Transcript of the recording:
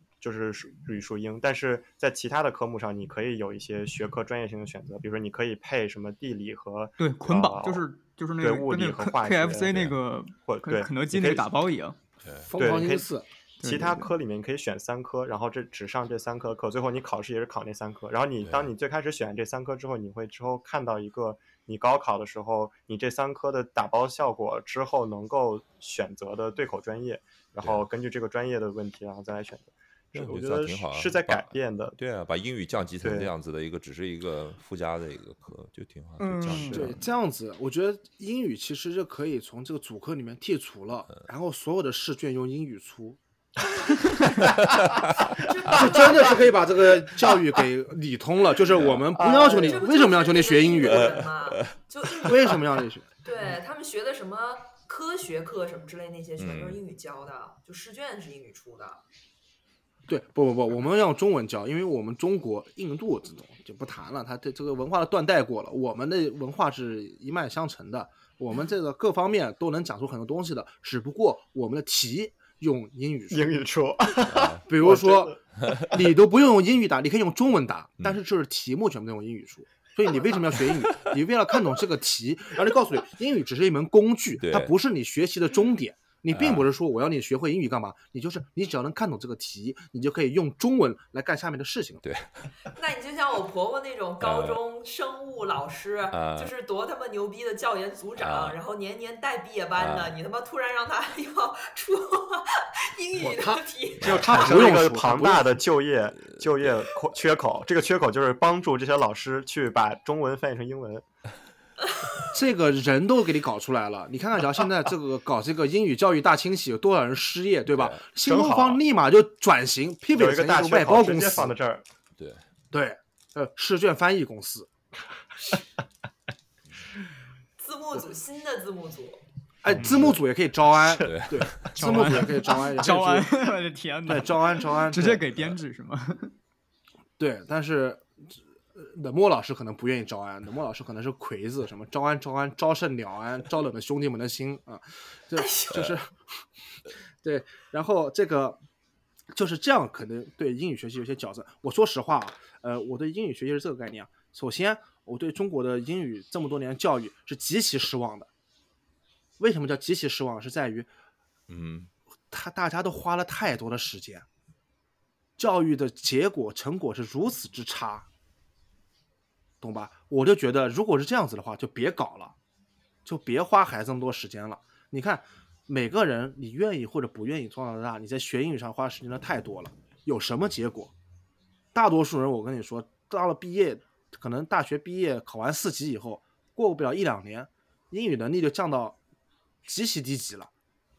就是属语数英，但是在其他的科目上，你可以有一些学科专业性的选择，比如说你可以配什么地理和对，捆绑呃就是就是那对个物跟那理个和 K- 化学 KFC 那对个或肯对肯德你基可那以个打包一样。疯对狂你英可以四，对其对他对科里面你可以选三科，然后这只上这三科课，最后你考试也是考那三科。然后你当对你最开始选这三科之后，你会之后看到一个你高考的时候，你这三科的打包效果之后能够选择的对口专业，然后根据这个专业的问题，然后再来选择。那是我我觉觉得得挺是好啊是在把改变的，对啊，把英语降级成对这样子的一个，只是一个附加的一个课，就挺好，嗯就降级是这对样，子。这样子，我觉得英语其实就可以从这个主科里面剔除了，然后所有的试卷用英语 出，就真的是可以把这个教育给理通了。就是我们不要求你啊这不为什么要求就是你那个学英英语，人嘛？ 就英国为什么要你学？对他们学的什么科学课什么之类那些，全都是嗯英语教的，就试卷是英语出的。对，不不不，我们要用中文教，因为我们中国、印度这种就不谈了，它对这个文化的断代过了，我们的文化是一脉相承的，我们这个各方面都能讲出很多东西的，只不过我们的题用英语出英语出比如说， 你都不用用英语答，你可以用中文答，嗯但是就是题目全部都用英语出。所以你为什么要学英语？ 你为了看懂这个题，然后就告诉你，英语只是一门工具对，它不是你学习的终点。你并啊不是说我要你学会英语干嘛，你就是你只要能看懂这个题，你就可以用中文来干下面的事情了。那你就像我婆婆那种嗯高中生物老师，呃就是多他妈牛逼的教研组长，啊然后年年带毕业班的，啊你他妈突然让他 要出英语的 题，只要他 产不生一用啊个说庞大的就业就业空缺口，这个缺口就是帮助这些老师去把中文翻译成英文。这个人都给你搞出来了，你看看，然后现在这个搞这个英语教育大清洗，有多少人失业，对吧？对新正东好方立马就转型有 pivot 一个成大一个缺外口包直公接司放，在这儿，对，对，呃，试卷翻译公司，字幕组新的字幕组，哎，嗯字幕组也可以招安，对对，字幕组也可以招安，也可以招安，去 我的天哪！对，招安，招安，直接对给编制是吗？对，但是呃冷漠老师可能不愿意招安，冷漠老师可能是魁子，什么招安招安招胜鸟安，招冷了兄弟们的心啊，这就是 对，然后这个就是这样，可能对英语学习有些矫正。我说实话啊，呃，我对英语学习是这个概念啊。首先，我对中国的英语这么多年教育是极其失望的。为什么叫极其失望？是在于嗯，他大家都花了太多的时间，教育的结果成果是如此之差，懂吧？我就觉得，如果是这样子的话，就别搞了，就别花孩子那么多时间了。你看，每个人你愿意或者不愿意从小到大，你在学英语上花时间的太多了，有什么结果？大多数人，我跟你说，到了毕业，可能大学毕业考完四级以后，过不了一两年，英语能力就降到极其低级了。